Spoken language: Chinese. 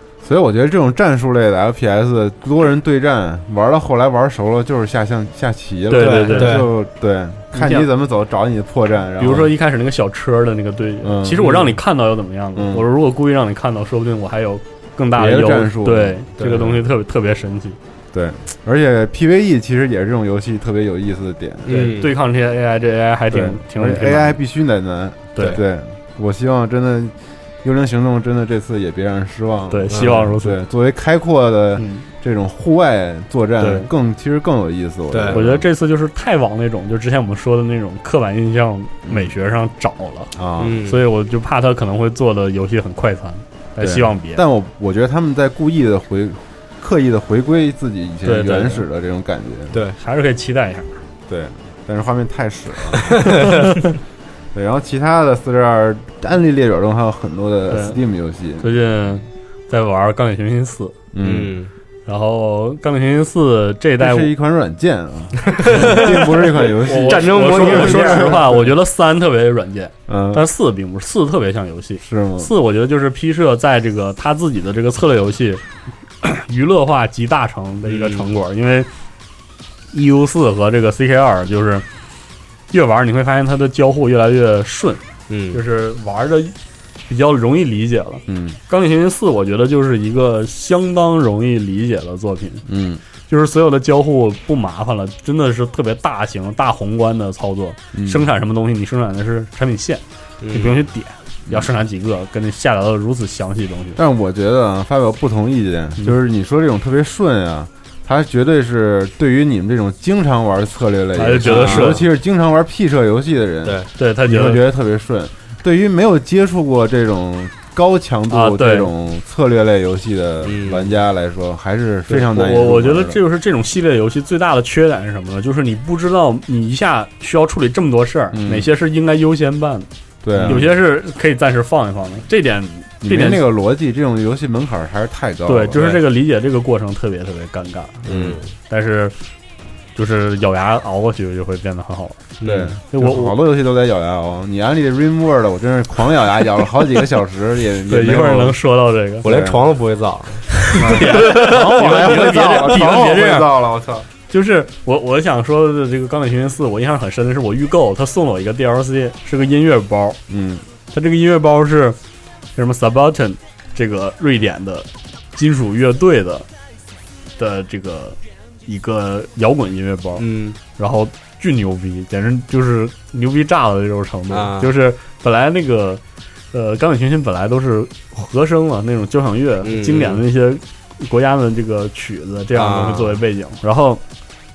所以我觉得这种战术类的 FPS 多人对战玩到后来玩熟了就是下象下棋了，对对对对，就对，看这你样怎么走，找你的破绽。然后比如说一开始那个小车的那个对决，嗯其实我让你看到又怎么样呢？嗯我如果故意让你看到，说不定我还有更大的别的优战术对，对这个东西特别特别神奇，而且 PVE 其实也是这种游戏特别有意思的点，嗯对抗这些 AI，这 AI 还挺对，挺而挺且 AI 必须得难，对对，我希望真的《幽灵行动》真的这次也别让人失望，对，希望如此。对，作为开阔的嗯，这种户外作对战更其实更有意思，我觉对得，我觉得这次就是太往那种就之前我们说的那种刻板印象美学上找了，啊，嗯，所以我就怕他可能会做的游戏很快餐，但对希望别。但我我觉得他们在故意的回，刻意的回归自己以对前对原始的这种感觉，对还是可以期待一下。对，但是画面太屎了。 对，然后其他的四十二案例列表中还有很多的对 Steam 游戏，最近在玩《钢铁雄心四》，嗯，嗯然后《钢铁雄心四》这一代这我是一款软件啊， 并不是一款游 戏。战争模拟我软说件我说实话，我觉得三特别软件，嗯，但四并不是四特别像游戏。是吗？四我觉得就是 P 社在这个他自己的这个策略游戏娱乐化集大成的一个成果，因为 EU 四和这个 CK 二就是越玩你会发现它的交互越来越顺，嗯就是玩的比较容易理解了。嗯《钢铁雄心四》我觉得就是一个相当容易理解的作品，嗯就是所有的交互不麻烦了，真的是特别大型、大宏观的操作。嗯生产什么东西，你生产的是产品线，嗯你不用去点嗯要生产几个，跟那下达了如此详细的东西。但我觉得啊，发表不同意见，嗯就是你说这种特别顺啊，它绝对是对于你们这种经常玩策略类他就游戏，哎觉啊得是尤其是经常玩 P 社游戏的人，对对他你觉会觉得得特别顺。对于没有接触过这种高强啊度对这种策略类游戏的嗯玩家来说，还是非常难以我入我觉门得的这就是这种系列游戏最大的缺点是什么呢？就是你不知道你一下需要处理这么多事儿，嗯哪些是应该优先办的，对啊有些是可以暂时放一放的。这点里这面点那个哦逻辑，这种游戏门槛还是太高了。对，就是这个理解这个过程特别特别尴尬，嗯，但是就是咬牙熬过去就会变得很好玩。对嗯，我就我好多游戏都在咬牙熬。你安利 Rim World，我真是狂咬牙咬了好几个小 时，也也对，一没有会儿 能说到这个。我连床都不会造，床 我还别会别造了，别床我别这会样造了，我操！就是我我想说的这个《钢铁雄心四》，我印象很深的是我预购，他送了我一个 DLC，是个音乐包。嗯他这个音乐包是什么 Subaltern 这个瑞典的金属乐队的的这个一个摇滚音乐包，嗯然后巨牛逼，简直就是牛逼炸了这种程度。啊就是本来那个呃钢铁雄心本来都是和声嘛，那种交响乐、嗯经典的那些国家的这个曲子这样的东啊西作为背景，然后